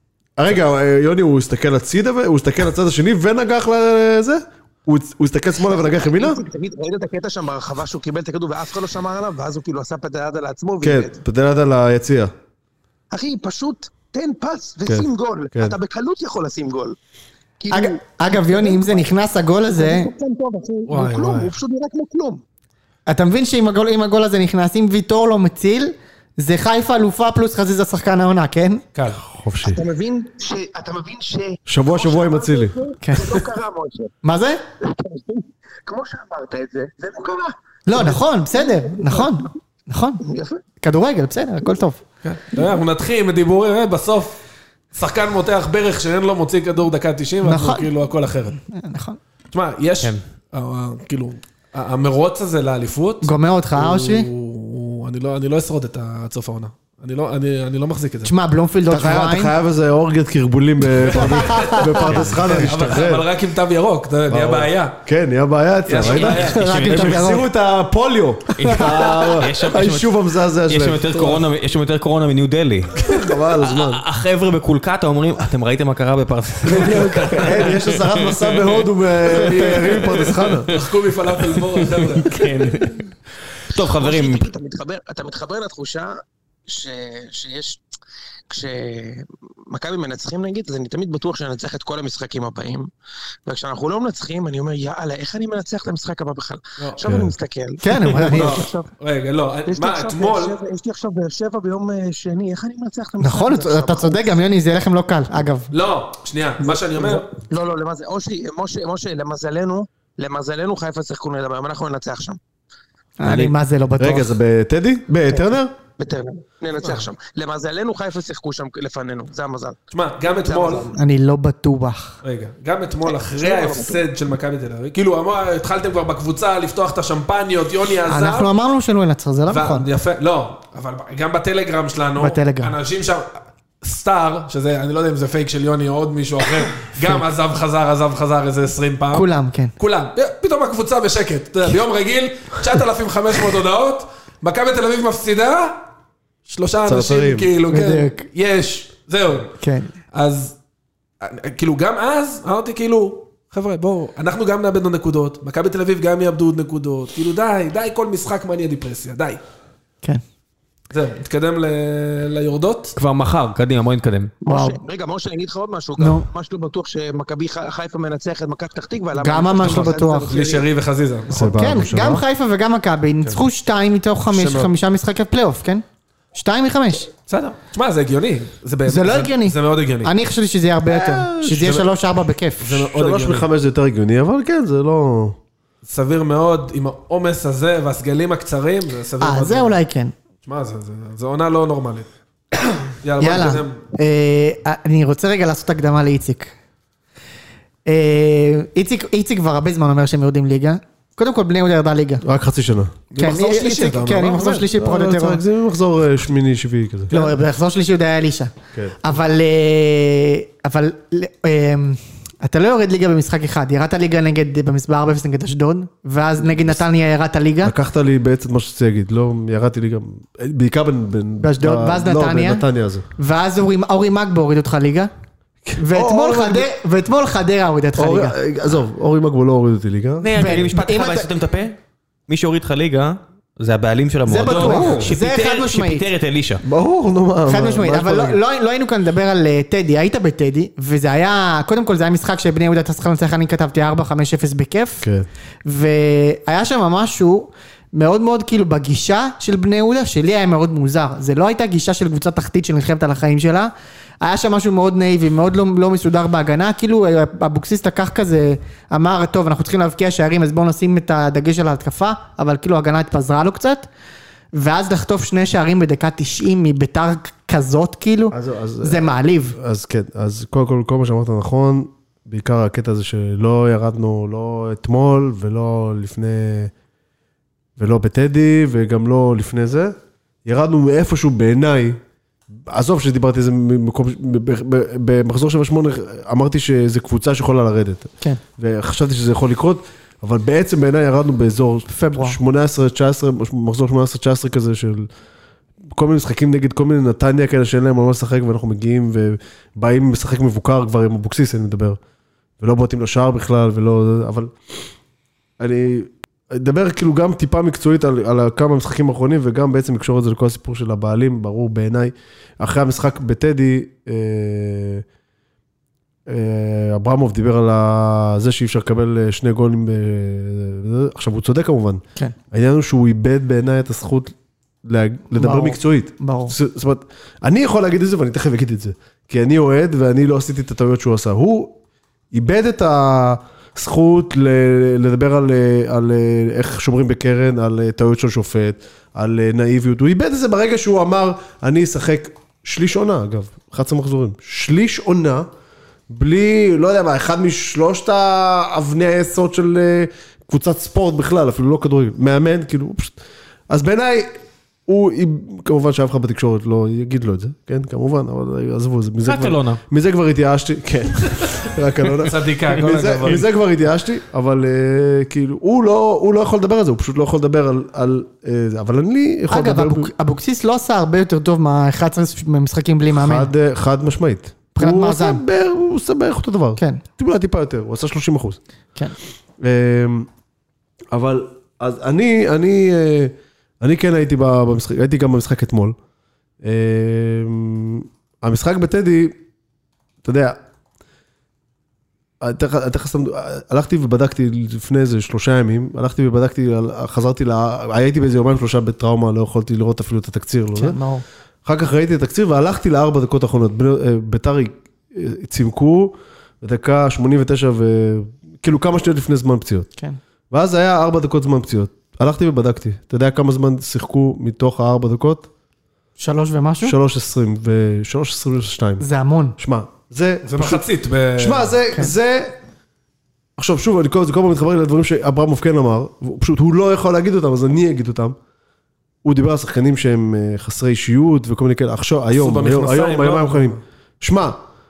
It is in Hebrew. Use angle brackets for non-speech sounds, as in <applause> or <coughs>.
אה, רגע, אה, יוני, הוא הסתכל הצידה, ו- הוא הסתכל לצד השני ונגח לזה? הוא הוא הסתכל שמאלה ונגח ימינה? תגיד, ראית את הקטע שם ברחבה שהוא קיבל את הכדור ואף אחד לא שמר עליו, ואז הוא כאילו עשה פדלדה לעצמו? כן, ואיבד. פדלת על היציע. אחי, פשוט תן פס ושים גול. כן. אתה בקלות יכול לשים גול. כאילו, אג- אגב, אה. יוני, אם זה נכנס הגול הזה, הוא שחקן טוב, אחי, הוא וואי, כלום, וואי. הוא פשוט נראה כמו כלום. אתה מבין שאם הגול, אם הגול הזה נכנס, אם ויטור לא מציל, זה חיפה אלופה פלוס חזיזה שחקן העונה, כן? קל. חופשי. אתה מבין ש... אתה מבין ש... שבוע שבוע עם אצילי. כן. זה לא קרה, משה. מה זה? כמו שאמרת את זה, זה לא קרה. לא, נכון, בסדר, נכון, נכון. יפה. כדורגל, בסדר, הכל טוב. אתה יודע, אנחנו נתחיל עם דיבורים, אה, בסוף שחקן מותח ברך שאין לו מוציא כדור דקה 90, ואנחנו נכון. כאילו הכל אחרת. נכון. תשמע, יש, כן. אה, אה, כאילו, ה- המרוץ הזה לאליפות, גומע אותך, הוא- אושרי? הוא- אני לא- אני לא אשרוד את ה- עד סוף העונה. אני לא- אני אני לא מחזיק את זה. תשמע, בלומפילד עוד אתה חייב- אתה שבועיים. חייב איזה אורגיית קרבולים בפרדס- בפרדס חנה אבל אבל להשתחרר. רק עם תו ירוק, אתה יודע, נהיה בעיה. כן, נהיה בעיה אצלם. יש ראית? בעיה. רק עם תו הם ירוק. החזירו את הפוליו. יש שם- יש שם- היישוב המזעזע יש שם שלהם. יותר קורונה- יש שם יותר קורונה מניו דלי. חבל על הזמן. החבר'ה בקולקטה אומרים, אתם ראיתם מה קרה בפרס... אין, יש אזהרת מסע בהודו מתיירים מפרדס חנה. תחכו מפלאפל מור, חבר'ה. כן. טוב חברים, תגיד, אתה מתחבר, אתה מתחבר לתחושה ש, שיש, כשמכבי מנצחים נגיד, אז אני תמיד בטוח שננצח את כל המשחקים הבאים, וכשאנחנו לא מנצחים, אני אומר, יאללה, איך אני מנצח את המשחק הבא בכלל? לא. עכשיו כן. אני מסתכל. כן, הם- יש לי לא. עכשיו- רגע, לא, יש לי מה, עכשיו אתמול, באר שבע- יש לי עכשיו באר שבע ביום אה, שני, איך אני מנצח את המשחק נכון, הזה עכשיו? אתה צודק גם, יוני, זה יהיה לכם לא קל, אגב. לא, שנייה, מה שאני אומר, לא, לא, למזל, אושי, משה, משה, למזלנו, למזלנו חיפה שיחקו נגד הבאים, אנחנו ננצח שם. אני, מה זה, לא בטוח. רגע, זה בטדי? בטרנר? בטרנר, אה. ננצח שם. למזלנו חיפה שיחקו שם לפנינו, זה המזל. תשמע, גם אתמול, המזל. אני לא בטוח. רגע, גם אתמול אחרי ההפסד של מכבי תל אביב, כאילו אמר- התחלתם כבר בקבוצה לפתוח את השמפניות, יוני עזב. אה, אנחנו אמרנו שלא ננצח, זה לא ו- נכון. יפה, לא, אבל גם בטלגרם שלנו, בטלגרם. אנשים שם, סטאר, שזה, אני לא יודע אם זה פייק של יוני או עוד מישהו <laughs> אחר, גם עזב חזר, עזב חזר איזה 20 פעם. כולם, כן. כולם. פתאום הקבוצה בשקט. אתה יודע, ביום רגיל, 9,500 הודעות, מכבי תל אביב מפסידה, שלושה אנשים צרצרים. כאילו, כן, בדיוק. יש, זהו. כן. אז, אה, כאילו, גם אז, אמרתי כאילו, חבר'ה, בואו, אנחנו גם נאבד עוד נקודות, מכבי תל אביב גם יאבדו עוד נקודות, כאילו, די, די, כל משחק מניע דיפרסיה, די. כן. זהו, נתקדם ל- ליורדות. כבר מחר, קדימה בוא נתקדם. וואו. משה, רגע, משה, אני אגיד לך עוד משהו. נו. גם ממש לא בטוח שמכבי ח- חיפה מנצח את מכבי פתח תקווה. למה? גם ממש לא בטוח. בלי שרי וחזיזה. נכון. סבבה, כן, בסדר. גם חיפה וגם מכבי ניצחו שתיים מתוך חמש, שמות. חמישה משחקי פלייאוף, כן? שתיים מחמש. בסדר. תשמע, זה הגיוני. זה באמת- זה לא הגיוני. זה מאוד הגיוני. אני חשבתי שזה יהיה הרבה יותר. שזה יהיה שלוש-ארבע בכיף. זה מאוד שלוש הגיוני. מחמש זה יותר הגיוני, אבל כן, זה לא... סביר מאוד, עם העומס הזה והסגלים הקצרים, זה סביר מאוד. אה, זה אולי כן. שמע, זה- זה- זה עונה לא נורמלית. <coughs> יאללה, בוא יאללה. נתקדם. אה, אני רוצה רגע לעשות הקדמה לאיציק. אה, איציק- איציק כבר הרבה זמן אומר שהם יורדים ליגה. קודם כל, בני יהודה ירדה ליגה. רק חצי שנה. לא, כן, מחזור איציק- שלישי, אתה אומר, כן, מה עם מחזור אומר? שלישי פחות או יותר. זה מחזור אה, שמיני, שביעי כזה. לא, במחזור שלישי עוד היה אלישע. כן. אבל, אה, אבל אה, אתה לא יורד ליגה במשחק אחד, ירדת ליגה נגד, במספר 4-0 נגד אשדוד, ואז נגד נתניה ירדת ליגה, לקחת לי בעצם את מה שרציתי להגיד, לא, ירדתי לי גם, בעיקר בין... בין- באשדוד, ב- ואז לא, נתניה. בנתניה זה. ואז אורי- אורי מגבו הוריד אותך ליגה, ואתמול אורי חדר- ואתמול חדרה הורידה אותך אורי- ליגה. עזוב, אורי מגבו לא הוריד אותי ליגה. נה, בן, רגע, משפט אם אחד אתה- אולי סותם את הפה. מי שהוריד לך ליגה, זה הבעלים של המועדון. בטוח, זה שפיטר- חד משמעית. שפיטר את אלישע. ברור, נו מה. חד מה- משמעית, מה אבל יש פה לא- להגיד? לא לא היינו כאן לדבר על אה, טדי, היית בטדי, וזה היה, קודם כל זה היה משחק שבני יהודה הייתה צריכה לנצח, אני כתבתי 4-5-0 בכיף, כן. והיה שם משהו מאוד מאוד כאילו בגישה של בני יהודה, שלי היה מאוד מוזר. זה לא הייתה גישה של קבוצה תחתית שנלחמת על החיים שלה. היה שם משהו מאוד נאיבי, מאוד לא, לא מסודר בהגנה. כאילו אבוקסיס לקח כזה, אמר, טוב, אנחנו צריכים להבקיע שערים, אז בואו נשים את הדגש על ההתקפה, אבל כאילו ההגנה התפזרה לו קצת. ואז לחטוף שני שערים בדקה 90 מביתר כזאת, כאילו, אז- אה, אז- זה מעליב. אז כן, אז קודם כל, כל מה שאמרת נכון, בעיקר הקטע הזה שלא ירדנו לא אתמול ולא לפני, ולא בטדי וגם לא לפני זה. ירדנו מאיפשהו בעיניי, עזוב שדיברתי איזה מקום, ב- ב- ב- במחזור 7-8 אמרתי שזו קבוצה שיכולה לרדת. כן. וחשבתי שזה יכול לקרות, אבל בעצם בעיניי ירדנו באזור פברואר. 18-19, מחזור 18-19 כזה של כל מיני משחקים נגד כל מיני נתניה כאלה שאין להם על מה לשחק, ואנחנו מגיעים ובאים לשחק מבוקר כבר עם אבוקסיס, אני מדבר. ולא בועטים לשער בכלל, ולא... אבל... אני אדבר כאילו גם טיפה מקצועית על, על כמה משחקים האחרונים, וגם בעצם לקשור את זה לכל הסיפור של הבעלים, ברור בעיניי. אחרי המשחק בטדי, אה, אה, אברמוב דיבר על ה- זה שאי אפשר לקבל אה, שני גולים. אה, זה- עכשיו, הוא צודק כמובן. כן. העניין הוא שהוא איבד בעיניי את הזכות לה- לדבר ברור. מקצועית. ברור. ז- זאת אומרת, אני יכול להגיד את זה ואני תכף אגיד את זה. כי אני אוהד ואני לא עשיתי את הטעויות שהוא עשה. הוא איבד את הזכות ל- לדבר על, אה, על אה, איך שומרים בקרן, על אה, טעויות של שופט, על אה, נאיביות. הוא איבד את זה ברגע שהוא אמר, אני אשחק שליש עונה, אגב, 11 מחזורים. שליש עונה. בלי, לא יודע מה, אחד משלושת האבני היסוד של אה, קבוצת ספורט בכלל, אפילו לא כדורגל, מאמן, כאילו, הוא פשוט... אז בעיניי, הוא, אם- כמובן שאף אחד בתקשורת לא יגיד לו את זה, כן, כמובן, אבל עזבו, זה- מזה רק כבר... אלונה. מזה כבר התייאשתי, כן, רק אלונה. צדיקה, כל מזה- הכבוד. מזה כבר התייאשתי, אבל אה, כאילו, הוא לא, הוא לא יכול לדבר על זה, הוא פשוט לא יכול לדבר על... על אה, זה, אבל אני יכול אגב, לדבר... אבוק- אבוקסיס לא עשה הרבה יותר טוב מה-11 משחקים בלי מאמן. חד, אה, חד משמעית. מבחינת הוא מאזן. עושה בערך- הוא עושה בערך אותו דבר. כן. טיפה טיפה יותר, הוא עשה 30 אחוז. כן. אמ, אבל, אז אני, אני, אה, אני כן הייתי ב- במשחק, הייתי גם במשחק אתמול. אמ, המשחק בטדי, אתה יודע, אני אתן לך- אני אתן לך סתם, הלכתי ובדקתי לפני איזה שלושה ימים, הלכתי ובדקתי, על- חזרתי, ל- הייתי באיזה יומיים שלושה בטראומה, לא יכולתי לראות אפילו את התקציר. לא זה. כן, ברור. אחר כך ראיתי את התקציר והלכתי לארבע דקות האחרונות. בני- אה, ביתר אה, צימקו בדקה 89 ו... כאילו כמה שניות לפני זמן פציעות. כן. ואז היה ארבע דקות זמן פציעות. הלכתי ובדקתי. אתה יודע כמה זמן שיחקו מתוך הארבע דקות? שלוש ומשהו? 3.20 ו-3.22. זה המון. שמע, זה... זה פשוט- מחצית. ב- שמע, זה, זה... עכשיו, שוב, אני כל זה כל הזמן מתחבר לדברים שאברמוב כן אמר, הוא- פשוט הוא לא יכול להגיד אותם, אז אני אגיד אותם. הוא דיבר על שחקנים שהם אה, חסרי אישיות וכל מיני כאלה, עכשיו, היום, היום, במכנסיים, היום, לא? היום, היום, שמע,